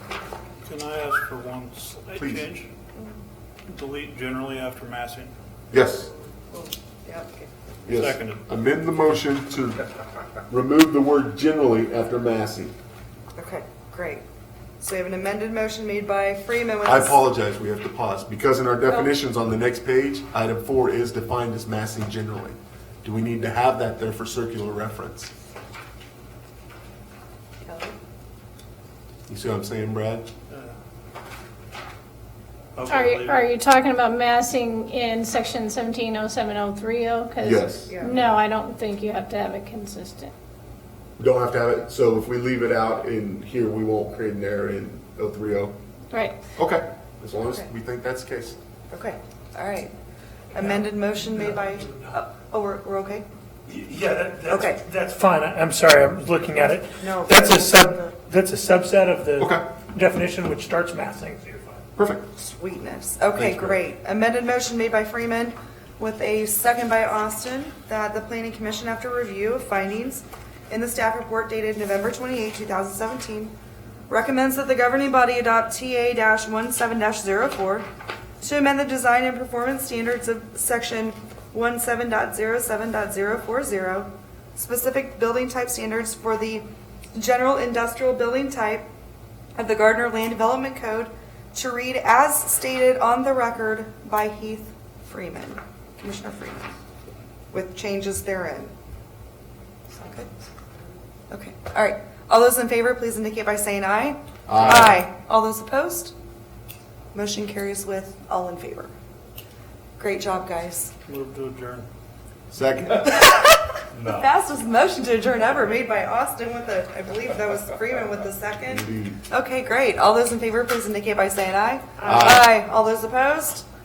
Can I ask for one slight Please. change? Delete generally after massing. Yes. Yeah, okay. Yes. Seconded. Amend the motion to remove the word generally after massing. Okay, great. So we have an amended motion made by Freeman with. I apologize, we have to pause, because in our definitions on the next page, item four is defined as massing generally. Do we need to have that there for circular reference? Kelly? You see what I'm saying, Brad? I will Are leave you, it. are you talking about massing in section seventeen oh seven oh three oh? Yes. Yeah. No, I don't think you have to have it consistent. Don't have to have it, so if we leave it out in here, we won't create an error in 030? Right. Okay, as long as Okay. we think that's the case. Okay, all right. Amended motion made by, uh, oh, we're, we're okay? Yeah, that- Okay. that's, that's fine. I- I'm sorry, I was looking at it. No. That's a sub, that's a subset of Okay. the definition which starts massing. Perfect. Sweetness. Okay, Thanks, great. Amended motion made by Freeman with a second by Austin that the planning commission, after review of findings in the staff report dated November 28, 2017, recommends that the governing body adopt TA-17-04 to amend the design and performance standards of section 17.07.040, specific building type standards for the general industrial building type of the Gardner Land Development Code to read as stated on the record by Heath Freeman, Commissioner Freeman, with changes therein. Sound good? Okay, all right. All those in favor, please indicate by saying aye. Aye. All those opposed? Motion carries with all in favor. Great job, guys. Move to adjourn. Second? Fastest motion to adjourn ever made by Austin with the, I believe that was Freeman with the second. Indeed. Okay, great. All those in favor, please indicate by saying aye. Aye. All those opposed?